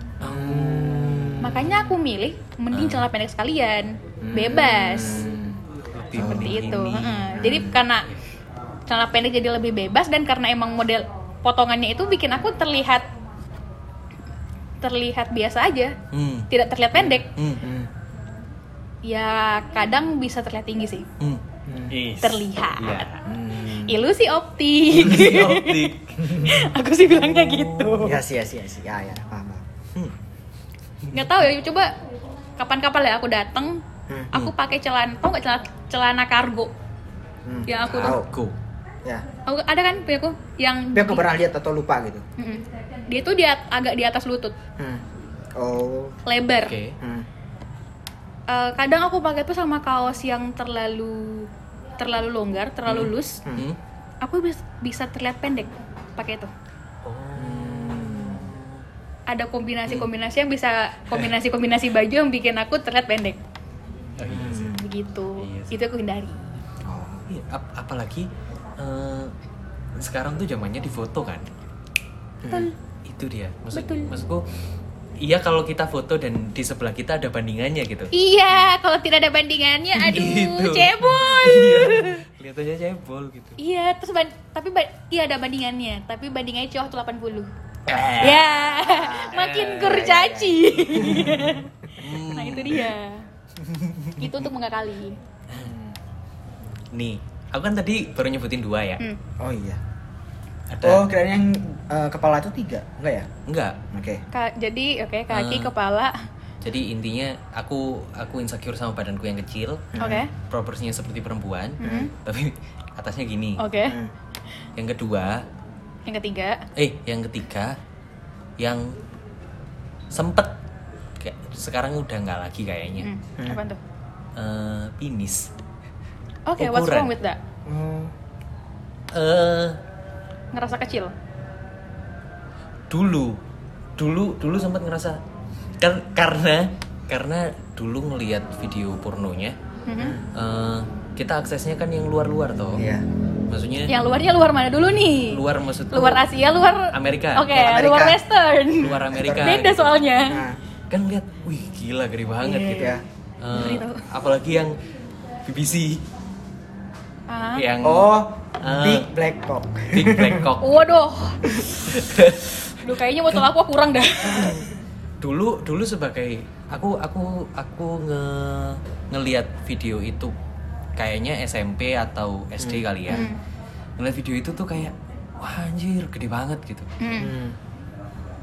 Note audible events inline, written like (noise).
Hmm. makanya aku milih Ah. mending celana pendek sekalian bebas Lebih seperti Hmm. mending itu ini. Heeh. jadi karena celana pendek jadi lebih bebas dan karena emang model potongannya itu bikin aku terlihat terlihat biasa aja Hmm. tidak terlihat pendek Hmm. Hmm. ya kadang bisa terlihat tinggi sih Hmm. Terlihat. Iya. ilusi optik Isi (laughs) optik. (laughs) aku sih bilangnya Oh. gitu Ya sih, ya sih, ya sih. Ya, ya, paham. paham. nggak tahu ya coba kapan-kapan ya aku datang Hmm. aku pakai celana tau nggak celana celana kargo Hmm. Ya, aku Tahu. Go. Ya. Aku, ada kan punya aku yang Tapi aku pernah lihat atau lupa gitu. Mm-mm. dia tuh dia agak di atas lutut Hmm. Oh. lebar Oke. Hmm. Eh, kadang aku pakai tuh sama kaos yang terlalu terlalu longgar terlalu loose Hmm. aku bis- bisa terlihat pendek pakai itu Oh. ada kombinasi-kombinasi yang bisa kombinasi-kombinasi baju yang bikin aku terlihat pendek Oh, iya. begitu Iya sih. itu aku hindari Oh. Iya, ap- apalagi eh, sekarang tuh zamannya di foto kan. Hmm. Betul. Itu dia. Maksud, Betul. Maksudku iya kalau kita foto dan di sebelah kita ada bandingannya gitu. Iya, kalau tidak ada bandingannya, aduh, (laughs) Gitu. cebol. (laughs) Iya, Kelihatannya cebol gitu. Iya, terus ban- tapi ba- iya ada bandingannya, tapi bandingannya cowok tuh 80. Eh, (laughs) iya, Ya, makin kurcaci. (laughs) hmm, nah, itu dia. itu untuk mengakali. Nih, aku kan tadi baru nyebutin dua ya. Hmm. Oh iya. Ada Oh, kirain yang eh, kepala itu tiga, enggak ya? enggak? Oke. Ka- jadi, oke, kaki, Hmm. kepala. Jadi intinya aku aku insecure sama badanku yang kecil, Oke. proporsinya seperti perempuan, Mhm. tapi atasnya gini. Oke. Hmm. Yang kedua, Yang ketiga, eh yang ketiga yang sempet kayak sekarang udah nggak lagi kayaknya hmm. Hmm. apa tuh? Eh, penis Oke, what's Ukuran. wrong with that? Oh. eh Ngerasa kecil. dulu dulu dulu sempet ngerasa kan karena karena dulu ngelihat video pornonya Mhm. eh, kita aksesnya kan yang luar-luar toh Iya. maksudnya Yang luarnya luar mana dulu nih? Eh. luar maksudku Luar Asia, luar Amerika. Oke, Luar Amerika. luar Western. luar Amerika Beda gitu. soalnya. Nah. kan lihat wih gila gede banget gitu Iya. Eh, Ngeri tau. apalagi yang BBC Ah. yang Oh, Ah. big black cock. Big Black Cock. (laughs) Waduh. Duh kayaknya botol aku kurang dah. Dulu dulu sebagai aku aku aku nge ngelihat video itu kayaknya SMP atau SD kali ya. Hmm. Ngelihat video itu tuh kayak wah anjir gede banget gitu. Hmm. Hmm.